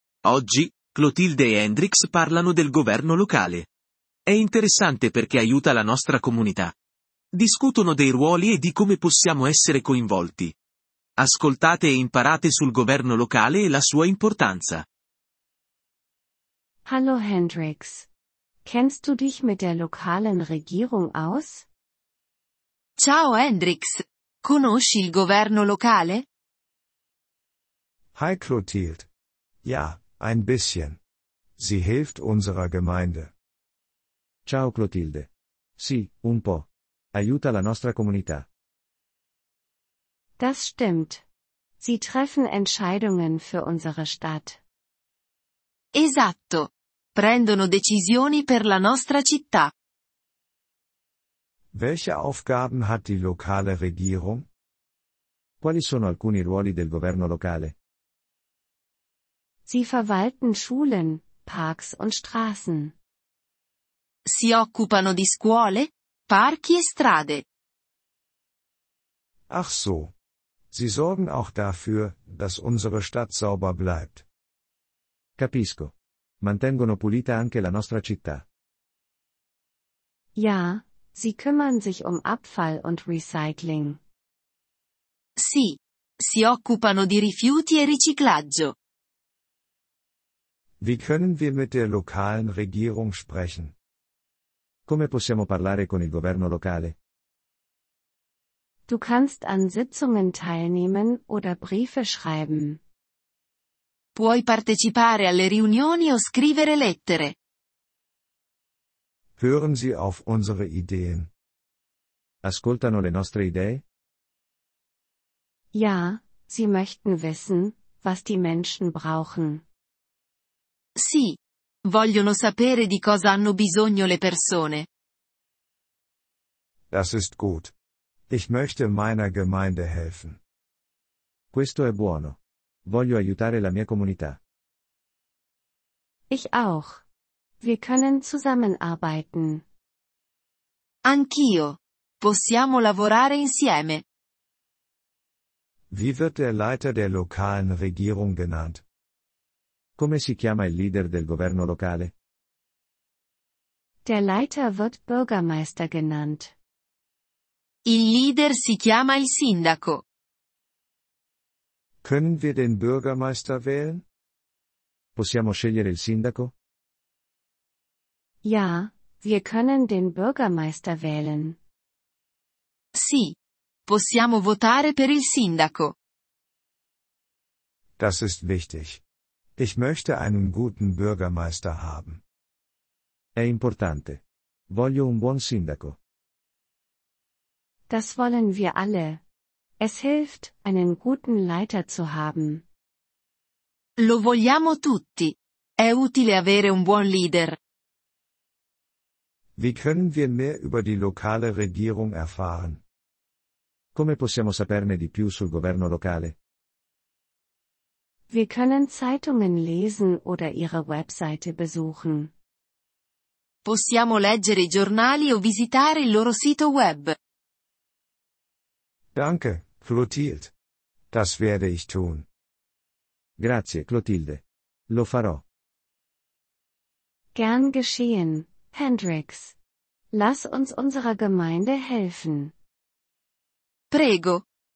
Oggi, Clotilde e Hendrix parlano del governo locale. È interessante perché aiuta la nostra comunità. Discutono dei ruoli e di come possiamo essere coinvolti. Ascoltate e imparate sul governo locale e la sua importanza. Hallo Hendrix. Kennst du dich mit der lokalen Regierung aus? Ciao Hendrix. Conosci il governo locale? Hi Clotilde. Ja, ein bisschen. Sie hilft unserer Gemeinde. Ciao Clotilde. Sì, un po'. Aiuta la nostra comunità. Das stimmt. Sie treffen Entscheidungen für unsere Stadt. Esatto. Prendono decisioni per la nostra città. Welche Aufgaben hat die lokale Regierung? Quali sono alcuni ruoli del governo locale? Sie verwalten Schulen, Parks und Straßen. Si occupano di scuole, parchi e strade. Ach so. Sie sorgen auch dafür, dass unsere Stadt sauber bleibt. Capisco. Mantengono pulita anche la nostra città. Ja, sie kümmern sich um Abfall und Recycling. Sì. Si occupano di rifiuti e riciclaggio. Wie können wir mit der lokalen Regierung sprechen? Come possiamo parlare con il governo locale? Du kannst an Sitzungen teilnehmen oder Briefe schreiben. Puoi partecipare alle riunioni o scrivere lettere. Hören Sie auf unsere Ideen. Ascoltano le nostre idee? Ja, sie möchten wissen, was die Menschen brauchen. Sì. Vogliono sapere di cosa hanno bisogno le persone. Das ist gut. Ich möchte meiner Gemeinde helfen. Questo è buono. Voglio aiutare la mia comunità. Ich auch. Wir können zusammenarbeiten. Anch'io. Possiamo lavorare insieme. Wie wird der Leiter der lokalen Regierung genannt? Come si chiama il leader del governo locale? Der Leiter wird Bürgermeister genannt. Il leader si chiama il sindaco. Können wir den Bürgermeister wählen? Possiamo scegliere il sindaco? Ja, wir können den Bürgermeister wählen. Sì. Possiamo votare per il sindaco. Das ist wichtig. Ich möchte einen guten Bürgermeister haben. È importante. Voglio un buon sindaco. Das wollen wir alle. Es hilft, einen guten Leiter zu haben. Lo vogliamo tutti. È utile avere un buon leader. Wie können wir mehr über die lokale Regierung erfahren? Come possiamo saperne di più sul governo locale? Wir können Zeitungen lesen oder ihre Webseite besuchen. Possiamo leggere i giornali o visitare il loro sito web. Danke, Clotilde. Das werde ich tun. Grazie, Clotilde. Lo farò. Gern geschehen, Hendrix. Lass uns unserer Gemeinde helfen. Prego.